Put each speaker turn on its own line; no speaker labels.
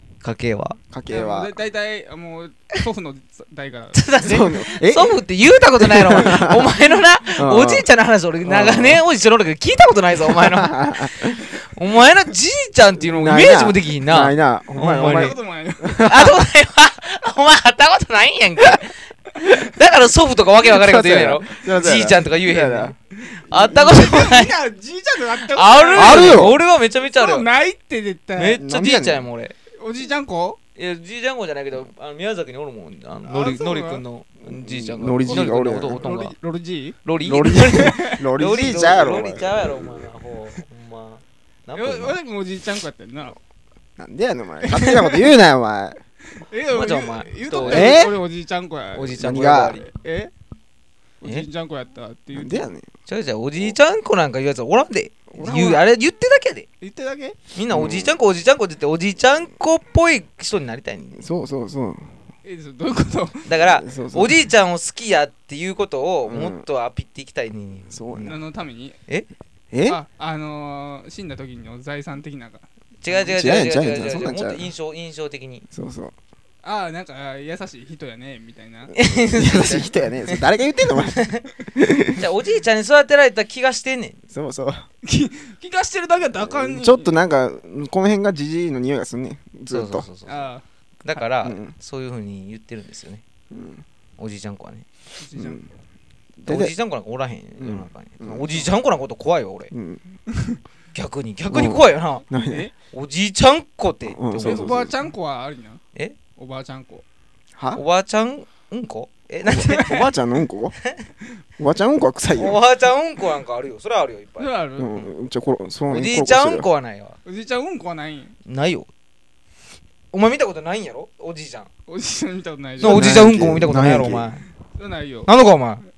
家計 は。
家
い
計
やもう
は
だ大体もう祖父の代から
そうねえ
祖父って言うたこと ないやろ、お前お前のな、
うん
おじいちゃんの話、俺、長年おじいちゃんのけど聞いたことないぞ、お 前の。お前のじいちゃんっていうのもイメージもできひんな。
ないなお前
ほ
お
んま
そんな
に
前
こともないよ
あ、どうだよ。お前、会ったことないんやんか。だから祖父とかわけわからんこと言うやろ。じいちゃんとか言えへんねん
そうやな
会ったこともない
みん。なじいちゃんとなったこと
ある
あるよ
俺はめちゃめちゃある
そう
よ。
ないって絶
め
対
っちゃじいちゃんやもん、俺。
おじいちゃん子
いや、じいちゃん子じゃないけど、あの宮崎におるもん。あの
あ
のり、
そう
の
な
り
の
くんのじいちゃんが。
のりじいがおるやん
のりくんの弟が。
ロリジ
ロリ
ロリロリじいちゃんやろ
ロ
お
リ
前
ちゃうやろ、お前な。ほうほんま。なんぼ今
俺もおじいちゃん子やったよな
なんでやねんお前勝手なこと言うなよお前
え
まあじゃあ
言う
お前
言うとっ
え
たよ俺おじいちゃん子や
おじいちゃん子
何が
呼ばわり
えおじいちゃん子やったって
な
言うん
でやねん。
ちゃうちゃうおじいちゃん子なんか言うやつおらんで
おらん
言うあれ言ってだけやで
言ってだけ
みんなおじいちゃん子おじいちゃん子って言っておじいちゃん子っぽい人になりたいねん
そうそうそう。
えそどういうこと
だから
そうそう
おじいちゃんを好きやっていうことを
うん
もっとアピっていきたいねん
そうやな
何のために
え
ああのー、死んだ時の財産的なんか
違う違う違う違う
違う
違
違う
う違
そ
うんも
な
っ
んちゃう
と印象印象的に
そうそう。
ああなんか優しい人やねみたいな
優しい人やねん。それ誰が言ってんのお前。
じゃあおじいちゃんに育てられた気がしてんねん
そうそう。
聞かしてるだけだったらあかんねん
ちょっとなんか、この辺がジジイの匂いがすんねん。ずっ
そう
と。
そうそうそう
ああ
だから、
うん
そういうふうに言ってるんですよね
うん
おじいちゃん子はね
おじいちゃん、
うん
で
大
おじい
体
ちゃん子なんかおらへん、
うん
世の中に、
うん
おじいちゃん子なんかこと怖いわ俺
うん。
逆に逆に怖いよな、
何
え
おじいちゃん子ってって思う、
うんそうそうそう
おばあちゃん子はありな
え
おばあちゃん子
お
は
ばあちゃんうんこえなんて
おばあちゃんのう んこおばあちゃんうんこは臭い
お
よ。
ばあちゃんうんこなんかあるよそれはあるよいっぱ
それ
い
はある、
うん。ちょ、これ、その
お
辺
じいちゃんう
転
ん
がしてる
こはないわ
おじいちゃんうんこはないん
ないよお前見たことないんやろおじいちゃん
おじいちゃん見たことない
そのおじいちゃんうんこも見たことないやろお
ない
前
それないよ
なんだかお前